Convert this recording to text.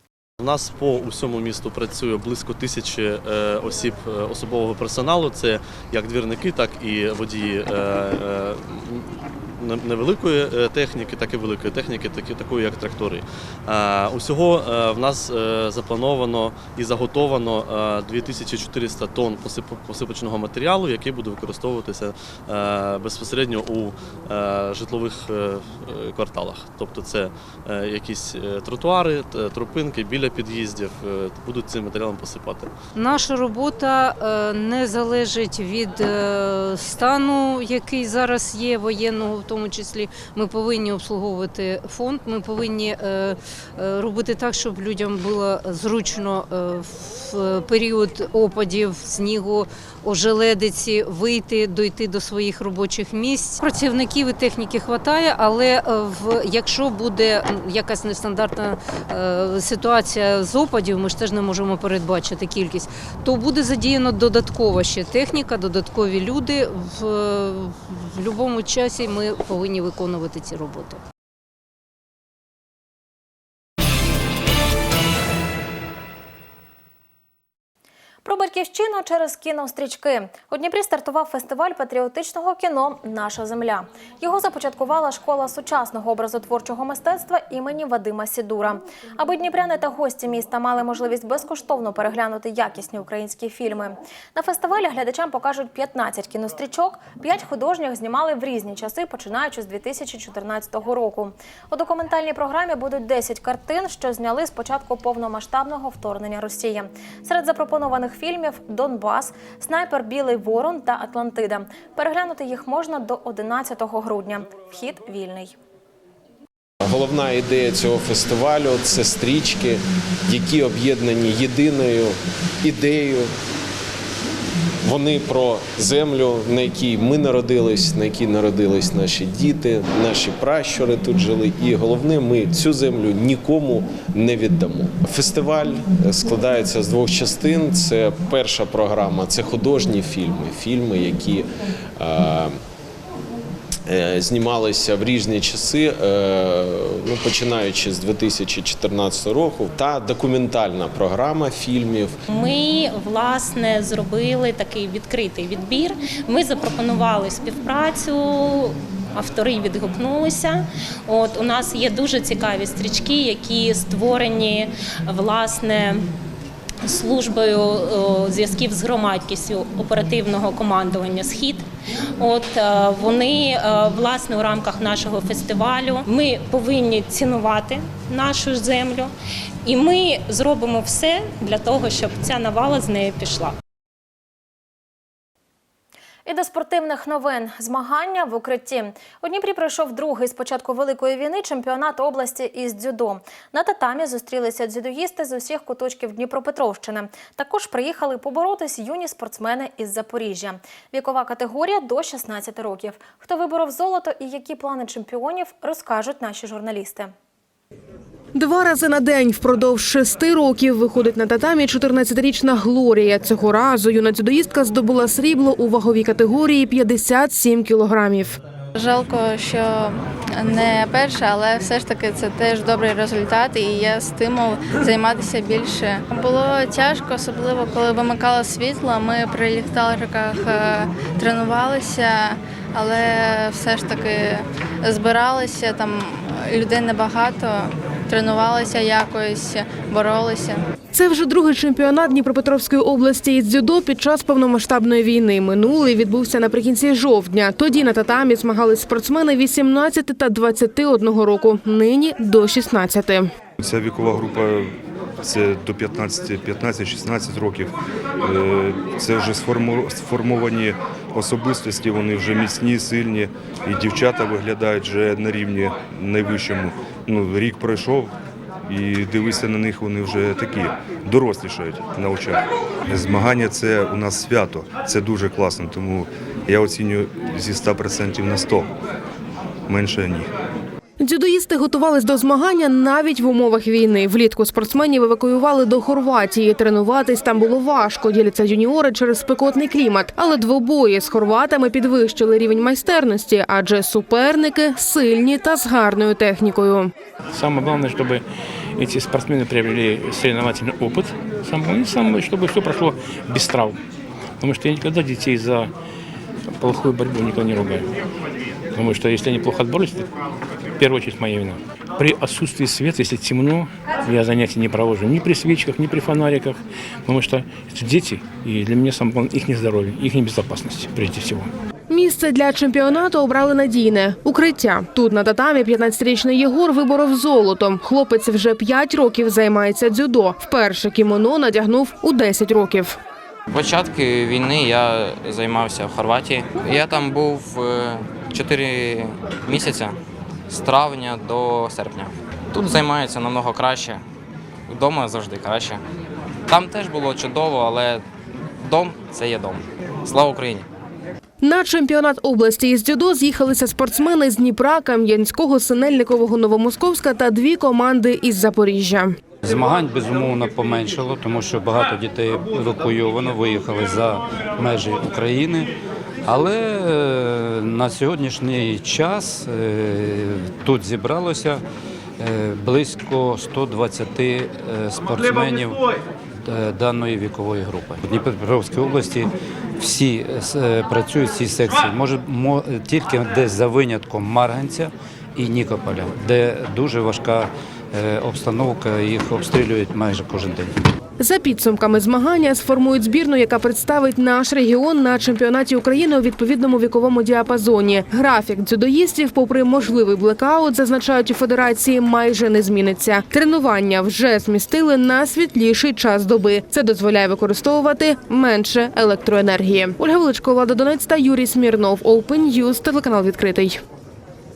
У нас по усьому місту працює близько тисячі е, осіб е, особового персоналу. Це як двірники, так і водії е, невеликої е, техніки, так і великої техніки, такі такої як трактори. Е, Усього е, в нас заплановано і заготовано е, 2400 тонн посипочного матеріалу, який буде використовуватися безпосередньо у житлових кварталах. Тобто це якісь тротуари, тропинки біля під'їздів будуть цим матеріалом посипати. Наша робота не залежить від стану, який зараз є, воєнного тому числі. Ми повинні обслуговувати фонд, ми повинні е, е, робити так, щоб людям було зручно е, в період опадів, снігу, ожеледиці вийти, дойти до своїх робочих місць. Працівників і техніки вистачає, але в, якщо буде якась нестандартна ситуація з опадів, ми ж теж не можемо передбачити кількість, то буде задіяно додаткова ще техніка, додаткові люди. В будь-якому часі ми повинні виконувати ці роботи. Про батьківщину через кінострічки. У Дніпрі стартував фестиваль патріотичного кіно Наша земля. Його започаткувала школа сучасного образотворчого мистецтва імені Вадима Сідура. Аби дніпряни та гості міста мали можливість безкоштовно переглянути якісні українські фільми. На фестивалі глядачам покажуть 15 кінострічок. 5 художніх знімали в різні часи, починаючи з 2014 року. У документальній програмі будуть 10 картин, що зняли з початку повномасштабного вторгнення Росії. Серед запропонованих фільмів Донбас, Снайпер Білий Ворон та Атлантида. Переглянути їх можна до 11 грудня. Вхід вільний. Головна ідея цього фестивалю це стрічки, які об'єднані єдиною ідеєю. Вони про землю, на якій ми народились, на якій народились наші діти, наші пращури тут жили. І головне, ми цю землю нікому не віддамо. Фестиваль складається з двох частин. Це перша програма, це художні фільми, фільми, які е, е, знімалися в різні часи, е, ну, починаючи з 2014 року, та документальна програма фільмів. Ми власне зробили такий відкритий відбір. Ми запропонували співпрацю. Автори відгукнулися. От у нас є дуже цікаві стрічки, які створені власне службою зв'язків з громадськістю оперативного командування Схід. От е, вони е, власне у рамках нашого фестивалю ми повинні цінувати нашу землю, і ми зробимо все для того, щоб ця навала з нею пішла. І до спортивних новин змагання в укритті. У Дніпрі пройшов другий з початку великої війни чемпіонат області із дзюдо. На татамі зустрілися дзюдоїсти з усіх куточків Дніпропетровщини. Також приїхали поборотись юні спортсмени із Запоріжжя. Вікова категорія до 16 років. Хто виборов золото і які плани чемпіонів, розкажуть наші журналісти. Два рази на день впродовж шести років виходить на татамі 14-річна Глорія. Цього разу юна дзюдоїстка здобула срібло у ваговій категорії 57 кілограмів. Жалко, що не перша, але все ж таки це теж добрий результат і є стимул займатися більше. Було тяжко, особливо коли вимикало світло. Ми при ліхтариках е, тренувалися, але все ж таки збиралися там людей небагато. Тренувалися якось, боролися. Це вже другий чемпіонат Дніпропетровської області із дзюдо під час повномасштабної війни. Минулий відбувся наприкінці жовтня. Тоді на татамі змагались спортсмени 18 та 21 року. Нині до 16. Ця вікова група це до 15, 15-16 років. Е, Це вже сформовані особистості, вони вже міцні, сильні, і дівчата виглядають вже на рівні найвищому. Ну, рік пройшов, і дивися на них, вони вже такі дорослішають на очах. Змагання це у нас свято, це дуже класно, тому я оцінюю зі 100% на 100. Менше ні. Дзюдоїсти готувались до змагання навіть в умовах війни. Влітку спортсменів евакуювали до Хорватії. Тренуватись там було важко. Діляться юніори через спекотний клімат. Але двобої з хорватами підвищили рівень майстерності, адже суперники сильні та з гарною технікою. Саме головне, щоб ці спортсмени приобрели соревновательний опит. Саме саме щоб все пройшло без трав. Тому що я ніколи дітей за плохою боротьбу ніколи не ругаю. Потому что если они плохо отборолись, это в первую очередь моя вина. При отсутствии света, если темно, я занятия не провожу ни при свечках, ни при фонариках. Потому что это дети, и для меня самое главное их здоровье, их безопасность прежде всего. Місце для чемпіонату обрали надійне укриття. Тут на татамі 15-річний Єгор виборов золото. Хлопець вже 5 років займається дзюдо. Вперше кімоно надягнув у 10 років. Початку війни я займався в Хорватії. Я там був 4 місяці з травня до серпня. Тут займаються намного краще. Вдома завжди краще. Там теж було чудово, але дом це є дом. Слава Україні! На чемпіонат області із дзюдо з'їхалися спортсмени з Дніпра, Кам'янського, Синельникового, Новомосковська та дві команди із Запоріжжя. Змагань безумовно поменшало, тому що багато дітей евакуйовано, виїхали за межі України. Але е, на сьогоднішній час е, тут зібралося е, близько 120 е, спортсменів даної вікової групи. У Дніпропетровській області всі працюють в цій секції. Може, мо- тільки десь за винятком Марганця і Нікополя, де дуже важка обстановка, їх обстрілюють майже кожен день. За підсумками змагання сформують збірну, яка представить наш регіон на чемпіонаті України у відповідному віковому діапазоні. Графік дзюдоїстів, попри можливий блекаут, зазначають у федерації, майже не зміниться. Тренування вже змістили на світліший час доби. Це дозволяє використовувати менше електроенергії. Ольга Величко, Влада Донець та Юрій Смірнов. Open News, телеканал відкритий.